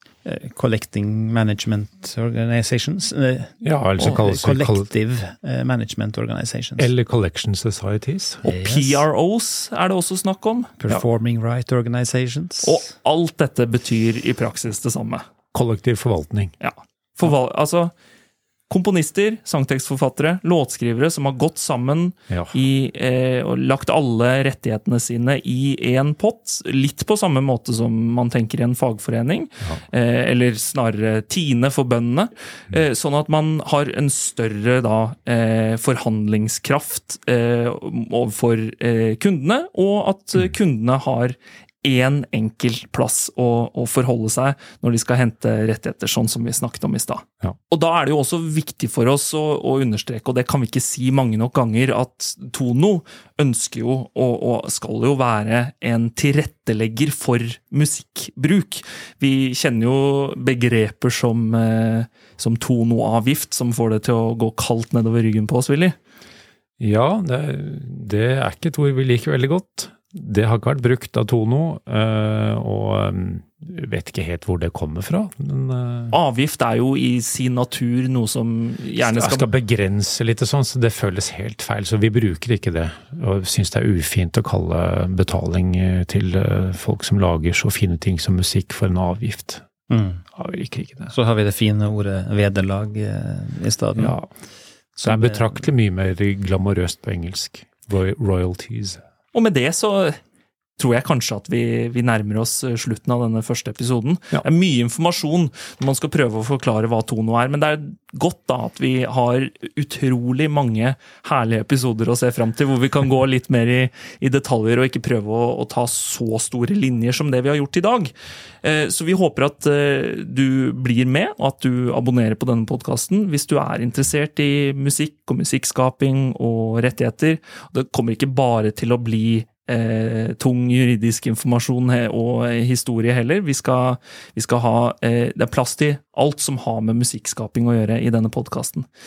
collecting management organizations. eh, Ja, eller så kalles collective eh, management organizations. Eller collection societies. Og Yes. PROs er det også snakk om. Performing right organizations. Og alt dette betyr i praksis det samme. Kollektiv forvaltning. Ja. Forval altså, komponister, sangtekstforfattere, låtskrivere som har gått sammen Ja. i, eh, og lagt alle rettighetene sine i én pott. Litt på samme måte som man tenker i en fagforening, eh, eller snarere Tine for bøndene. Eh, sånn at man har en større da, eh, forhandlingskraft eh, overfor eh, kundene, og at eh, kundene har én enkel plass å, å forholde seg når de skal hente rettigheter, sånn som vi snakket om i stad. Ja. Og da er det jo også viktig for oss å, å understreke, og det kan vi ikke si mange nok ganger, at Tono ønsker jo, og, og skal jo være, en tilrettelegger for musikkbruk. Vi kjenner jo begreper som, eh, som tonoavgift, som får det til å gå kaldt nedover ryggen på oss, Willy. Ja, det, det er ikke et ord vi liker veldig godt. Det har ikke vært brukt av Tono, eh, og um, vet ikke helt hvor det kommer fra. Men eh, Avgift er jo i sin natur noe som gjerne skal skal begrense litt og sånn, så det føles helt feil. Så vi bruker ikke det. Og syns det er ufint å kalle betaling eh, til eh, folk som lager så fine ting som musikk, for en avgift. Mm. Ja, vi liker ikke det. Så har vi det fine ordet vederlag eh, i stedet. Ja, Så det er betraktelig mye mer glamorøst på engelsk. Royalties. Og med det så tror jeg kanskje at vi, vi nærmer oss eh, slutten av denne første episoden. Ja. Det er mye informasjon når man skal prøve å forklare hva Tono er, men det er godt da at vi har utrolig mange herlige episoder å se fram til, hvor vi kan gå litt mer i, i detaljer og ikke prøve å, å ta så store linjer som det vi har gjort i dag. Eh, Så vi håper at eh, du blir med, og at du abonnerer på denne podkasten hvis du er interessert i musikk og musikkskaping og rettigheter. Det kommer ikke bare til å bli eh, tung juridisk informasjon og historie heller. Vi skal, vi skal ha eh, Det er plass til alt som har med musikkskaping å gjøre i denne podkasten.